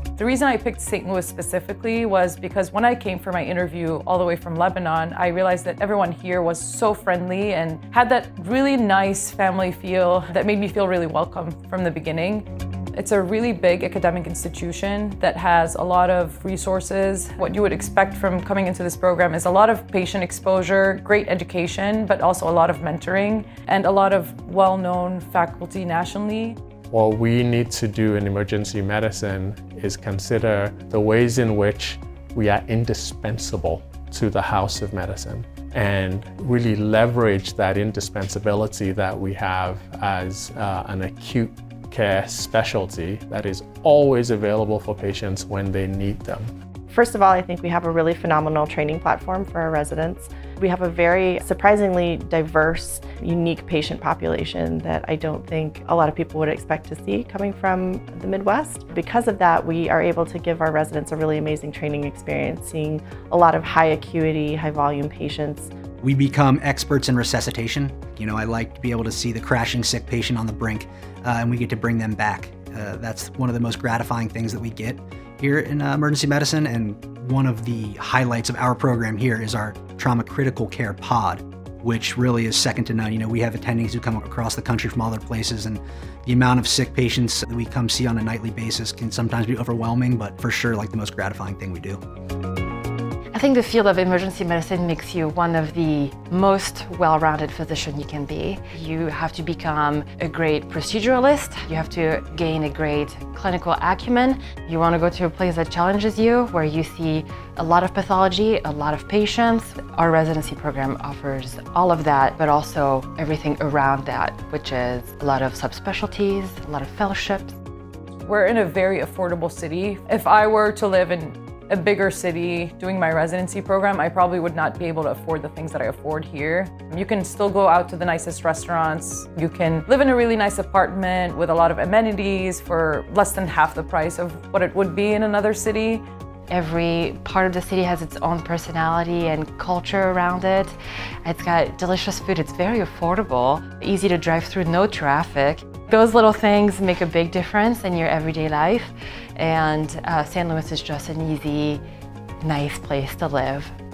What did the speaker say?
The reason I picked St. Louis specifically was because when I came for my interview all the way from Lebanon, I realized that everyone here was so friendly and had that really nice family feel that made me feel really welcome from the beginning. It's a really big academic institution that has a lot of resources. What you would expect from coming into this program is a lot of patient exposure, great education, but also a lot of mentoring and a lot of well-known faculty nationally. What we need to do in emergency medicine is consider the ways in which we are indispensable to the house of medicine and really leverage that indispensability that we have as uh, an acute care specialty that is always available for patients when they need them. First of all, I think we have a really phenomenal training platform for our residents. We have a very surprisingly diverse, unique patient population that I don't think a lot of people would expect to see coming from the Midwest. Because of that, we are able to give our residents a really amazing training experience, seeing a lot of high acuity, high volume patients. We become experts in resuscitation. You know, I like to be able to see the crashing sick patient on the brink, uh, and we get to bring them back. Uh, that's one of the most gratifying things that we get here in uh, emergency medicine. And one of the highlights of our program here is our trauma critical care pod, which really is second to none. You know, we have attendings who come across the country from other places, and the amount of sick patients that we come see on a nightly basis can sometimes be overwhelming, but for sure, like the most gratifying thing we do think the field of emergency medicine makes you one of the most well-rounded physician you can be. You have to become a great proceduralist. You have to gain a great clinical acumen. You want to go to a place that challenges you, where you see a lot of pathology, a lot of patients. Our residency program offers all of that, but also everything around that, which is a lot of subspecialties, a lot of fellowships. We're in a very affordable city. If I were to live in a bigger city doing my residency program, I probably would not be able to afford the things that I afford here. You can still go out to the nicest restaurants. You can live in a really nice apartment with a lot of amenities for less than half the price of what it would be in another city. Every part of the city has its own personality and culture around it. It's got delicious food, it's very affordable, easy to drive through, no traffic. Those little things make a big difference in your everyday life, and uh, St. Louis is just an easy, nice place to live.